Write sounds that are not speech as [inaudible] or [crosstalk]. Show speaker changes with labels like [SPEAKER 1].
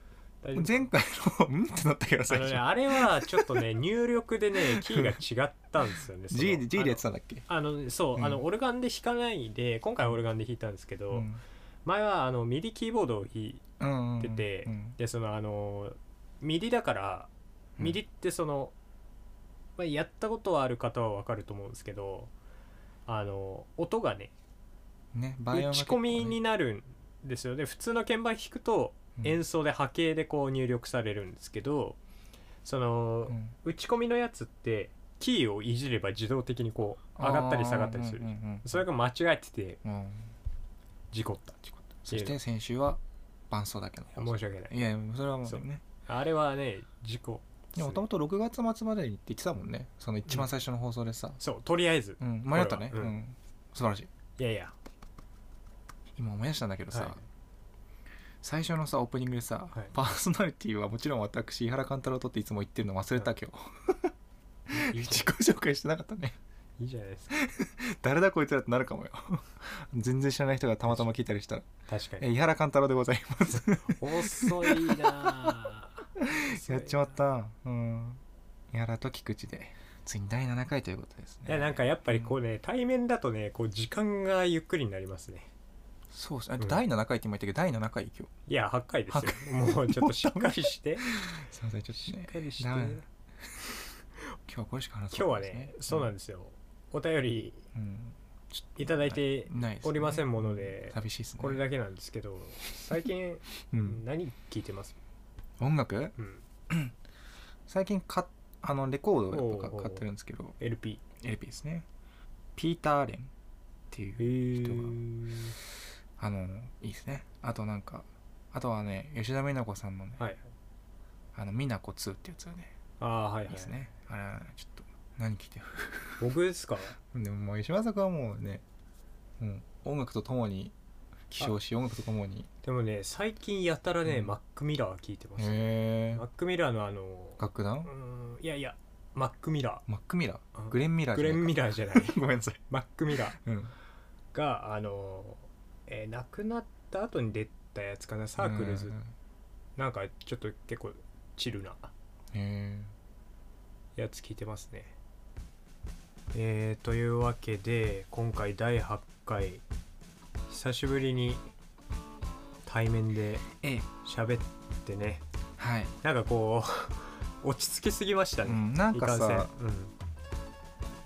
[SPEAKER 1] 大丈夫
[SPEAKER 2] 前回の [laughs] うんってなったけど
[SPEAKER 1] あ
[SPEAKER 2] 最
[SPEAKER 1] のね
[SPEAKER 2] 初
[SPEAKER 1] あれはちょっとね [laughs] 入力でねキーが違ったんですよねその
[SPEAKER 2] G, で G でやってたんだっけ
[SPEAKER 1] あのあのそう、
[SPEAKER 2] うん
[SPEAKER 1] あのオルガンで弾かないで今回はオルガンで弾いたんですけど、
[SPEAKER 2] うん
[SPEAKER 1] 前はあのミディキーボードを弾い
[SPEAKER 2] うんうん
[SPEAKER 1] てて、
[SPEAKER 2] うん
[SPEAKER 1] でそのあのミディだから
[SPEAKER 2] うん
[SPEAKER 1] ミディってその、まあ、やったことはある方は分かると思うんですけどあの音がね
[SPEAKER 2] ね
[SPEAKER 1] 打
[SPEAKER 2] バイオンが
[SPEAKER 1] ち
[SPEAKER 2] 結
[SPEAKER 1] 込
[SPEAKER 2] 構ね
[SPEAKER 1] みになるんですよね普通の鍵盤弾くと演奏で波形でこう入力されるんですけどその
[SPEAKER 2] うん
[SPEAKER 1] 打ち込みのやつってキーをいじれば自動的にこう上がったり下がったりする、
[SPEAKER 2] うんうん
[SPEAKER 1] それが間違えてて
[SPEAKER 2] うんうん
[SPEAKER 1] 事故った事故った
[SPEAKER 2] そし
[SPEAKER 1] い
[SPEAKER 2] て先週は伴奏だけの
[SPEAKER 1] や申し訳ない
[SPEAKER 2] いやいやそれはもうね
[SPEAKER 1] あれはね事故
[SPEAKER 2] もともと6月末までにって言ってたもんねその一番最初の放送でさ、
[SPEAKER 1] そうとりあえず
[SPEAKER 2] うん迷ったね、
[SPEAKER 1] これはうん
[SPEAKER 2] うん素晴らしい
[SPEAKER 1] いやいや
[SPEAKER 2] 今思い出したんだけどさ、
[SPEAKER 1] はい
[SPEAKER 2] 最初のさオープニングでさ、
[SPEAKER 1] はい
[SPEAKER 2] パーソナリティはもちろん私井原貫太郎とっていつも言ってるの忘れた今日、
[SPEAKER 1] いいじ
[SPEAKER 2] 自己紹介してなかったね
[SPEAKER 1] ゃんいいじゃないですか
[SPEAKER 2] 誰だこいつらってなるかもよ全然知らない人がたまたま聞いたりしたら
[SPEAKER 1] 確か
[SPEAKER 2] え
[SPEAKER 1] に
[SPEAKER 2] 井原貫太郎でございます
[SPEAKER 1] 遅いなぁ
[SPEAKER 2] [laughs] やっちまったうん井原と菊池でついに第7回ということですね
[SPEAKER 1] いやなんかやっぱりこうね対面だとねこう時間がゆっくりになりますね
[SPEAKER 2] そうですね、
[SPEAKER 1] うん
[SPEAKER 2] 第7回って今言ったけど第7回今日
[SPEAKER 1] いや8回ですよもうちょっとしっかり
[SPEAKER 2] [laughs]
[SPEAKER 1] して
[SPEAKER 2] すいませんちょっとね
[SPEAKER 1] しっかりして
[SPEAKER 2] ダ
[SPEAKER 1] 今
[SPEAKER 2] メだ今日はこれしか話
[SPEAKER 1] 日はねそうなん
[SPEAKER 2] で
[SPEAKER 1] ですよお便り
[SPEAKER 2] す、うんちょっと
[SPEAKER 1] いただいて
[SPEAKER 2] ないですね
[SPEAKER 1] おりませんもので
[SPEAKER 2] 寂しいですね
[SPEAKER 1] これだけなんですけど最近
[SPEAKER 2] うん、
[SPEAKER 1] 何聴いてます
[SPEAKER 2] 音楽
[SPEAKER 1] うん
[SPEAKER 2] 最近かあのレコードをやっぱ
[SPEAKER 1] おうおう
[SPEAKER 2] 買ってるんですけど
[SPEAKER 1] LP
[SPEAKER 2] LP ですねピーター・アレンってい
[SPEAKER 1] へ
[SPEAKER 2] う
[SPEAKER 1] え
[SPEAKER 2] あのいいですねあとなんかあとはね吉田美奈子さんのね「
[SPEAKER 1] はい
[SPEAKER 2] あの美奈子2」ってやつがね
[SPEAKER 1] ああはい
[SPEAKER 2] いい
[SPEAKER 1] はい
[SPEAKER 2] ですねあれはねちょっと何聴いてる
[SPEAKER 1] 僕ですか
[SPEAKER 2] でももう吉村作はもうねもう音楽とともに起床し音楽とともに
[SPEAKER 1] でもね最近やたらね
[SPEAKER 2] うん
[SPEAKER 1] マックミラー聴いてますね
[SPEAKER 2] へえ
[SPEAKER 1] マックミラーのあの
[SPEAKER 2] 楽団
[SPEAKER 1] うーんいやいやマックミラ
[SPEAKER 2] マックミラ
[SPEAKER 1] あ
[SPEAKER 2] ーグレンミラ
[SPEAKER 1] ー
[SPEAKER 2] ー
[SPEAKER 1] グ
[SPEAKER 2] じゃ
[SPEAKER 1] レ
[SPEAKER 2] ないか
[SPEAKER 1] ンミラーじゃない
[SPEAKER 2] ごめんなさい、
[SPEAKER 1] マックミラー
[SPEAKER 2] うん、
[SPEAKER 1] があの、えー亡くなった後に出たやつかなサークルズ、
[SPEAKER 2] うんうん
[SPEAKER 1] なんかちょっと結構チルな
[SPEAKER 2] うんへ
[SPEAKER 1] やつ聞いてますねえー、というわけで今回第8回久しぶりに対面で
[SPEAKER 2] えええ
[SPEAKER 1] 喋ってね
[SPEAKER 2] はい
[SPEAKER 1] なんかこう落ち着きすぎました
[SPEAKER 2] う
[SPEAKER 1] ね、
[SPEAKER 2] ん、なん
[SPEAKER 1] い
[SPEAKER 2] か
[SPEAKER 1] かんせん
[SPEAKER 2] さ
[SPEAKER 1] うん